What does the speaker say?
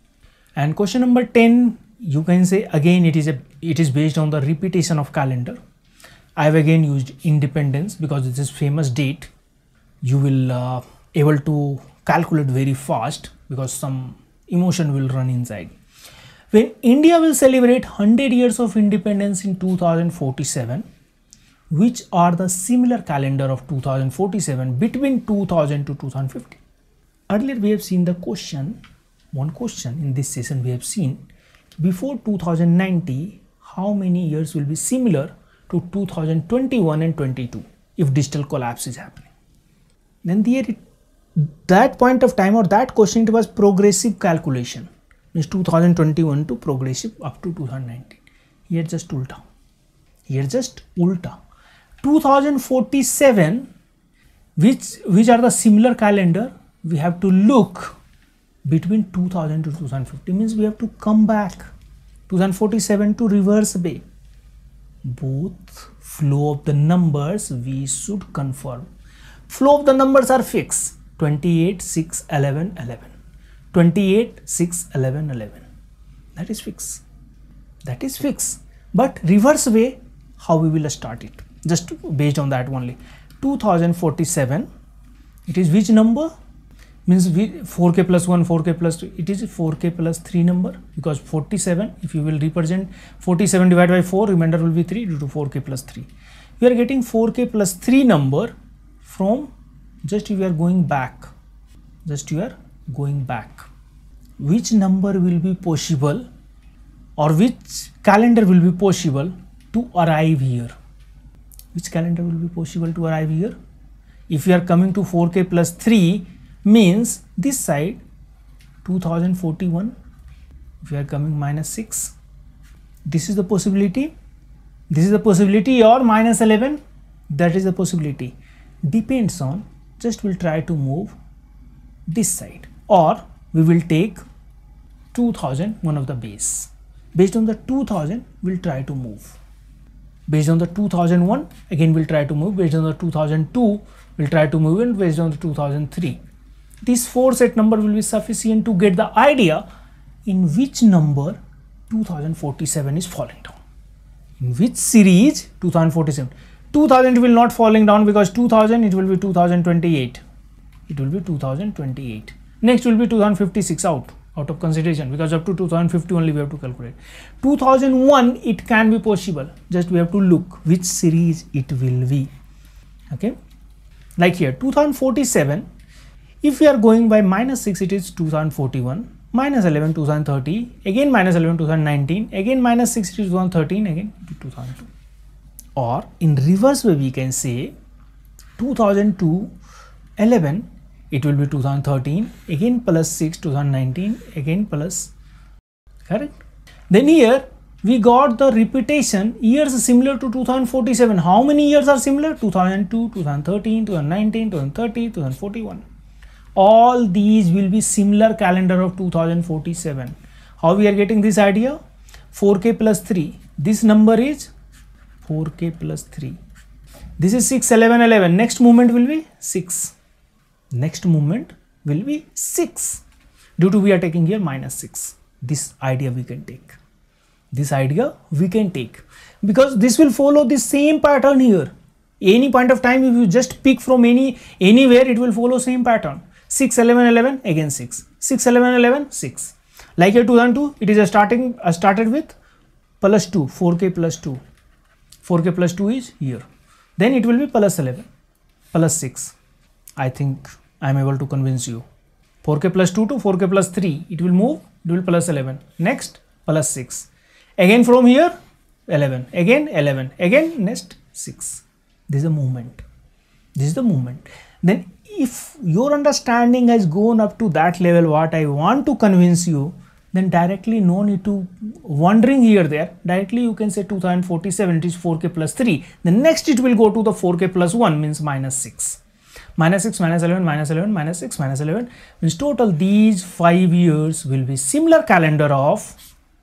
and question number 10 you can say again it is a it is based on the repetition of calendar. I have again used independence because this is famous date. You will uh, able to calculate very fast because some emotion will run inside. When india will celebrate 100 years of independence in 2047 which are the similar calendar of 2047 between 2000 to 2050 earlier we have seen the question one question in this session we have seen before 2090 how many years will be similar to 2021 and 22 if digital collapse is happening? Then there it, that point of time or that question it was progressive calculation. Means 2021 to progressive up to 2019 here just ulta. Here just ulta. 2047 which which are the similar calendar we have to look between 2000 to 2050 means we have to come back 2047 to reverse way both flow of the numbers we should confirm. Flow of the numbers are fixed. 28 6 11 11 28 6 11 11 that is fixed. That is fixed. But reverse way how we will start it? Just based on that only. 2047 it is which number means we 4k plus 1 4k plus 2 it is 4k plus 3 number because 47 if you will represent 47 divided by 4 remainder will be 3 due to 4k plus 3 you are getting 4k plus 3 number from just you are going back just you are going back. Which number will be possible or which calendar will be possible to arrive here? Which calendar will be possible to arrive here? If you are coming to 4k plus 3 means this side 2041 we are coming minus 6 this is the possibility. This is the possibility or minus 11 that is the possibility. Depends on just we'll try to move this side. Or we will take 2000 one of the base. Based on the 2000 we'll try to move. Based on the 2001 again we'll try to move. Based on the 2002 we'll try to move and based on the 2003 this four set number will be sufficient to get the idea in which number 2047 is falling down. In which series 2047. 2000 will not falling down because 2000 it will be 2028. It will be 2028. Next will be 2056 out out of consideration because up to 2050 only we have to calculate 2001 it can be possible just we have to look which series it will be okay like here 2047 if we are going by minus 6, it is 2041, minus 11, 2030, again minus 11, 2019, again minus 6, it is 2013, again 2002. Or in reverse way, we can say 2002, 11, it will be 2013, again plus 6, 2019, again plus, correct? Then here, we got the repetition years similar to 2047. How many years are similar? 2002, 2013, 2019, 2030, 2041 all these will be similar calendar of 2047 how we are getting this idea? 4k plus 3 this number is 4k plus 3 this is 6 11 11 next movement will be 6 next movement will be 6 due to we are taking here minus 6 this idea we can take. This idea we can take. Because this will follow the same pattern here. Any point of time if you just pick from any anywhere it will follow same pattern 6 11 11 again 6 6 11 11 6 like here 2002 it is a starting uh, started with plus 2 4k plus 2 4k plus 2 is here. Then it will be plus 11 plus 6 i think i am able to convince you. 4k plus 2 to 4k plus 3 it will move it will plus 11 next plus 6 again from here 11 again 11 again next 6 this is a movement. This is the movement. Then if your understanding has gone up to that level what I want to convince you then directly no need to wondering here there. Directly you can say 2047 it is 4k plus 3 the next it will go to the 4k plus 1 means minus 6 minus 6 minus 11 minus 11 minus 6 minus 11 means total these 5 years will be similar calendar of